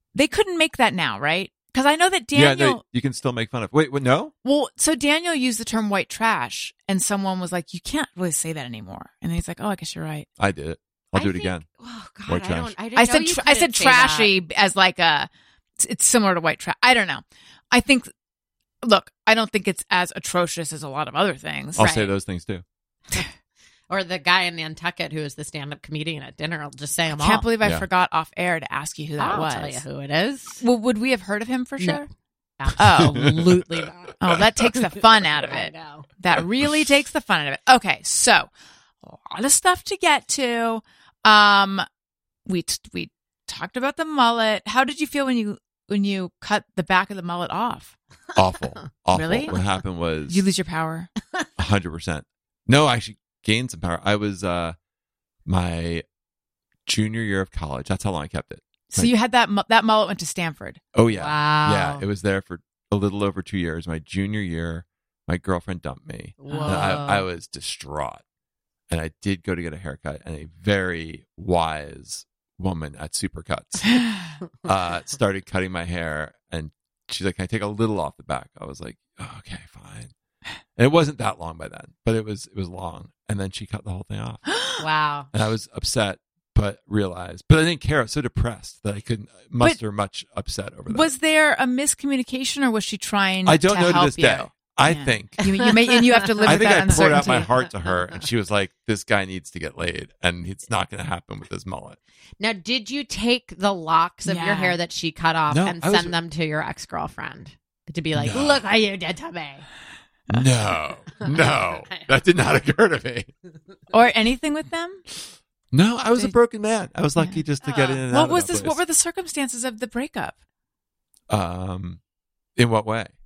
They couldn't make that now, right? Cuz I know that Yeah, Daniel no, you can still make fun of. Wait, what, no? Well, so Daniel used the term white trash, and someone was like, "You can't really say that anymore." And he's like, "Oh, I guess you're right." I did it. I'll I do it think- again. oh god White i trash. don't i, didn't I know said you tr- I said couldn't say that. trashy as like a it's- it's similar to white trash. I don't know. I think look, I don't think it's as atrocious as a lot of other things. I'll Right. say those things too. or the guy in nantucket who is the stand-up comedian at dinner i'll just say i'm I can't all. believe I Yeah. forgot off air to ask you who that i'll was. Oh. tell you who it is Well, would we have heard of him for No. sure? absolutely not Oh, that takes the fun out of I it. know. That really takes the fun out of it. Okay, so a lot of stuff to get to. Um, we t- we talked about the mullet. How did you feel when you when you cut the back of the mullet off? Awful. Awful. Really? What happened was Did you lose your power? hundred percent. No, I actually gained some power. I was uh my junior year of college. That's how long I kept it. So Right. you had that mu- that mullet went to Stanford. Oh yeah. wow Yeah, it was there for a little over two years. My junior year, my girlfriend dumped me. Whoa. And I, Uh. I was distraught. And I did go to get a haircut, and a very wise woman at Supercuts uh, started cutting my hair. And she's like, Can I take a little off the back? I was like, "Oh, Okay, fine. And it wasn't that long by then, but it was it was long. And then she cut the whole thing off. wow And I was upset, but realized, but I didn't care. I was so depressed that I couldn't uh, muster much upset over that. was there a miscommunication, or was she trying? I don't to know to help this day. I Yeah. think You, you, you may and you have to live I with think that I poured uncertainty. out my heart to her, and she was like, "This guy needs to get laid, and it's not going to happen with his mullet." Now, did you take the locks of Yeah. your hair that she cut off No, and I was- send them to your ex girlfriend to be like, No. look what you did to me? No, no, that did not occur to me. or anything with them. No, I was a broken man. I was lucky just to get in and out. What of was that this? place. What were the circumstances of the breakup? um, in what way?